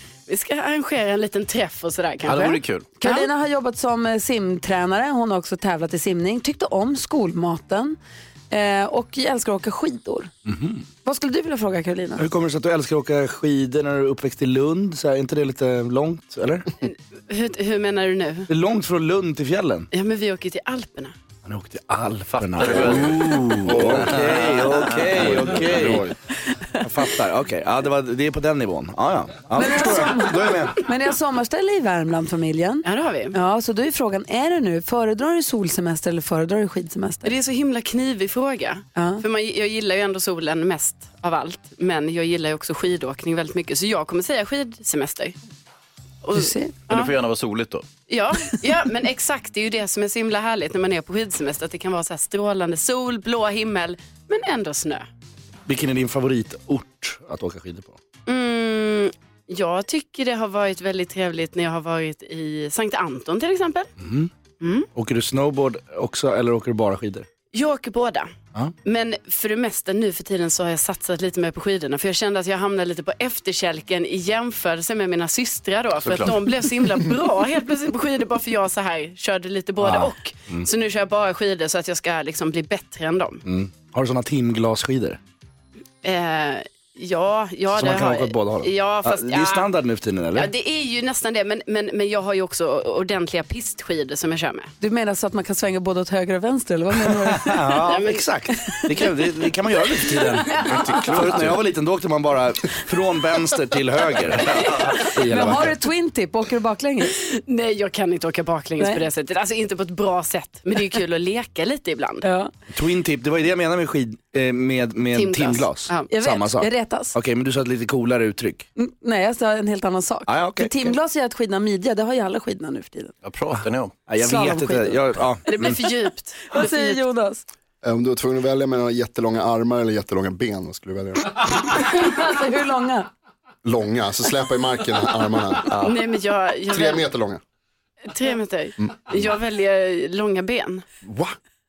vi ska arrangera en liten träff och sådär Ja, kanske. det vore kul. Karolina har jobbat som eh, simtränare. Hon har också tävlat i simning. Tyckte om skolmaten. Eh, och älskar att åka skidor. Mhm. Vad skulle du vilja fråga Karolina? Hur kommer det sig att du älskar att åka skidor när du är uppväxt i Lund? Så här, är inte det lite långt, eller? Hur, hur menar du nu? Det är långt från Lund till fjällen. Ja men vi åker till Alperna. Han åkte till Alperna. Fattar du? Ooh, Okej, okej, okej. Jag fattar, okej. Ja, det, var- det är på den nivån. Ja, ja. ja jag alltså- förstår jag. Då är jag med. Men ni har sommarställe i Värmland, familjen. Ja det har vi. Ja, så då är frågan, är det nu, föredrar du solsemester eller föredrar du skidsemester? Det är en så himla knivig fråga. Ja. För man, jag gillar ju ändå solen mest av allt. Men jag gillar ju också skidåkning väldigt mycket. Så jag kommer säga skidsemester. Och, Du ser. Men det får gärna vara soligt då. ja, ja, men exakt. Det är ju det som är så himla härligt när man är på skidsemester. Att det kan vara så här strålande sol, blå himmel, men ändå snö. Vilken är din favoritort att åka skidor på? Mm, jag tycker det har varit väldigt trevligt när jag har varit i Sankt Anton till exempel. Åker du snowboard också eller åker du bara skidor? Jag åker båda. Ja. Men för det mesta nu för tiden så har jag satsat lite mer på skidorna. För jag kände att jag hamnade lite på efterkälken i jämförelse med mina systrar då. För att de blev så himla bra helt plötsligt på skidor bara för jag så här körde lite både och. Mm. Så nu kör jag bara skidor så att jag ska liksom bli bättre än dem. Har du sådana timglasskidor? Eh, Ja, ja Så det man kan har- åka åt båda hållen. Ja, fast, det är standard nu för tiden eller? Ja, det är ju nästan det, men, men, men jag har ju också ordentliga pistskidor som jag kör med. Du menar så att man kan svänga både åt höger och vänster eller vad menar du? Ja, exakt. Det kan, det, det kan man göra nu för tiden. Förut när jag var liten då åkte man bara från vänster till höger. I hela Men har du backen. twin tip, åker du baklänges? Nej, jag kan inte åka baklänges Nej. på det sättet. Alltså inte på ett bra sätt, men det är ju kul att leka lite ibland. Ja. Twin tip, det var ju det jag menade med, skid, eh, med, med timglas. Timglas. Ja. Jag Samma vet, sak. jag Okej, retas. men du sa ett lite coolare uttryck. Mm, Nej, jag sa en helt annan sak. Ah, ja, okej, För timglas är att skidna midja, det har ju alla skidna nu för tiden. Vad pratar ni om? Ja, jag vet inte. Slalomskidor. Jag, ja. Det blir för djupt. Det blir Vad för säger djupt. Jonas? Om du var tvungen att välja mellan jättelånga armar eller jättelånga ben, vad skulle du välja? då? Alltså hur långa? Långa, så släpa i marken armarna. Nej, men jag, jag Tre väl, meter långa. tre meter. Mm. Jag väljer långa ben. Va?